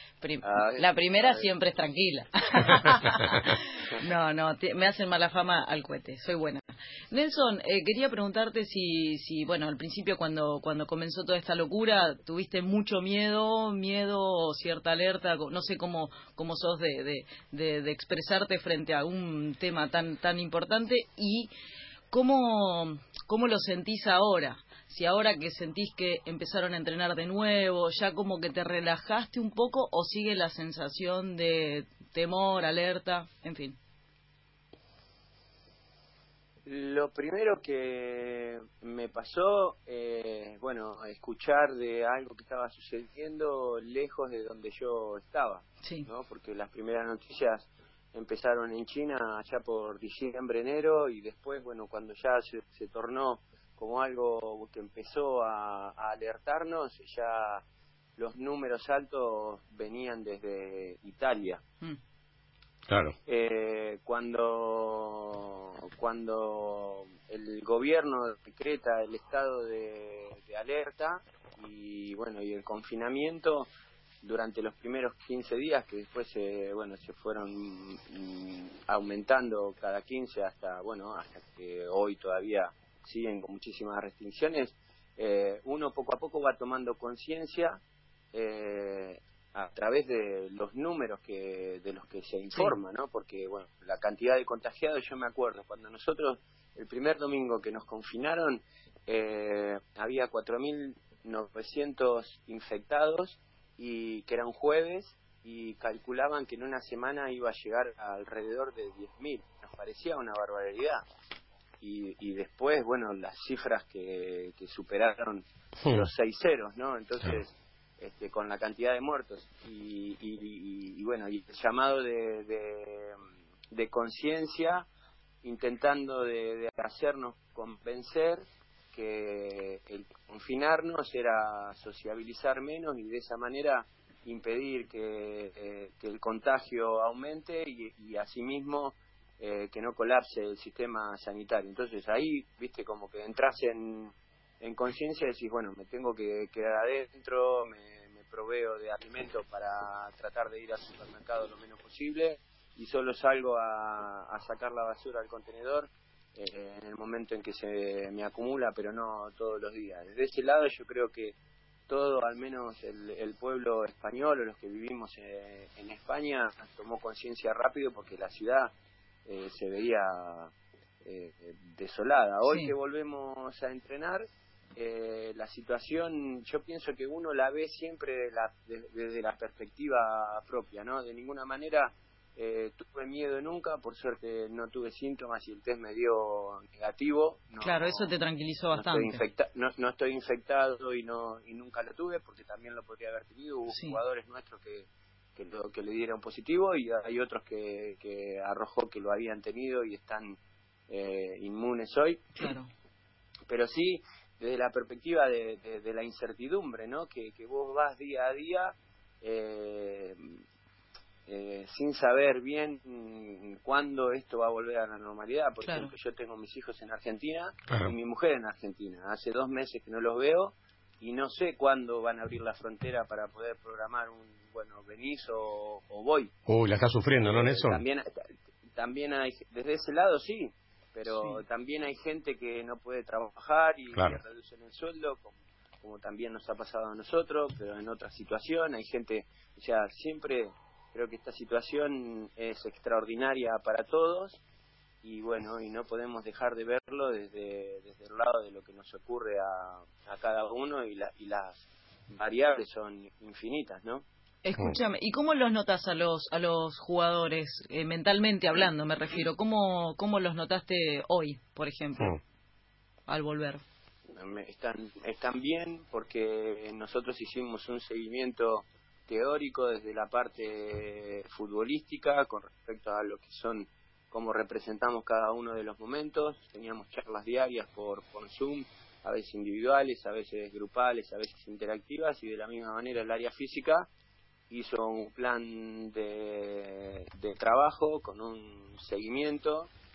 Ah, la primera siempre es tranquila. no, no, me hacen mala fama al cohete, soy buena. Nelson, eh, quería preguntarte si, si, bueno, al principio cuando, cuando comenzó toda esta locura, tuviste mucho miedo, miedo, cierta alerta, no sé cómo, cómo sos de, de, de, expresarte frente a un tema tan, tan importante y cómo, cómo lo sentís ahora si ahora que sentís que empezaron a entrenar de nuevo, ya como que te relajaste un poco o sigue la sensación de temor, alerta, en fin. Lo primero que me pasó, eh, bueno, escuchar de algo que estaba sucediendo lejos de donde yo estaba, sí. ¿no? Porque las primeras noticias empezaron en China allá por diciembre, enero y después, bueno, cuando ya se, se tornó como algo que empezó a, alertarnos, ya los números altos venían desde Italia. Mm. Claro. Eh, cuando cuando el gobierno decreta el estado de, alerta y bueno y el confinamiento durante los primeros 15 días que después se bueno se fueron mm, aumentando cada 15 hasta bueno hasta que hoy todavía siguen con muchísimas restricciones, eh, uno poco a poco va tomando conciencia eh, a través de los números que de los que se informa, ¿no? Porque bueno, la cantidad de contagiados, yo me acuerdo cuando nosotros el primer domingo que nos confinaron eh, había 4.000 900 infectados y que era un jueves y calculaban que en una semana iba a llegar alrededor de 10.000. Nos parecía una barbaridad. Y, y después, bueno, las cifras que, que superaron Hmm. los seis ceros, ¿no? Entonces, este, con la cantidad de muertos y, y, y- y bueno, y el llamado de, de, de conciencia intentando de, de hacernos convencer que el confinarnos era sociabilizar menos y de esa manera impedir que, eh, que el contagio aumente y, y asimismo eh, que no colapse el sistema sanitario. Entonces ahí, viste, como que entras en, en conciencia y decís, bueno, me tengo que quedar adentro, me, me proveo de alimentos para tratar de ir al supermercado lo menos posible y solo salgo a, a sacar la basura al contenedor eh, en el momento en que se me acumula, pero no todos los días. Desde ese lado yo creo que todo, al menos el, el pueblo español o los que vivimos eh, en España, tomó conciencia rápido porque la ciudad eh, se veía eh, desolada. Hoy Sí. que volvemos a entrenar, eh, la situación, yo pienso que uno la ve siempre de la- de- desde la perspectiva propia, ¿no? De ninguna manera eh, tuve miedo nunca, por suerte no tuve síntomas y el test me dio negativo. No- Claro, eso te tranquilizó no estoy, bastante. infecta- no, no estoy infectado y no y nunca lo tuve porque también lo podría haber tenido. Hubo Sí. jugadores nuestros que, que, lo- que le dieron positivo y hay otros que, que arrojó que lo habían tenido y están eh, inmunes hoy. Claro. Pero sí, desde la perspectiva de, de- de la incertidumbre, ¿no? Que, que vos vas día a día eh, eh, sin saber bien mm, cuándo esto va a volver a la normalidad. Por Claro. ejemplo, yo tengo mis hijos en Argentina Claro. y mi mujer en Argentina. Hace dos meses que no los veo y no sé cuándo van a abrir la frontera para poder programar un, bueno, venís o, o voy. Uy, la está sufriendo, ¿no, Eh, Nelson? También, también hay, desde ese lado sí, pero Sí. también hay gente que no puede trabajar y Claro. le reducen el sueldo, como, como también nos ha pasado a nosotros, pero en otra situación hay gente, o sea, siempre creo que esta situación es extraordinaria para todos y bueno, y no podemos dejar de verlo desde, desde el lado de lo que nos ocurre a, a cada uno y, la, y las variables son infinitas, ¿no? Escúchame, ¿y cómo los notas a los a los jugadores eh, mentalmente hablando, me refiero? ¿Cómo cómo los notaste hoy, por ejemplo, Mm. al volver? Están están bien porque nosotros hicimos un seguimiento teórico desde la parte futbolística con respecto a lo que son cómo representamos cada uno de los momentos teníamos charlas diarias por por Zoom a veces individuales a veces grupales a veces interactivas y de la misma manera el área física hizo un plan de, de trabajo con un seguimiento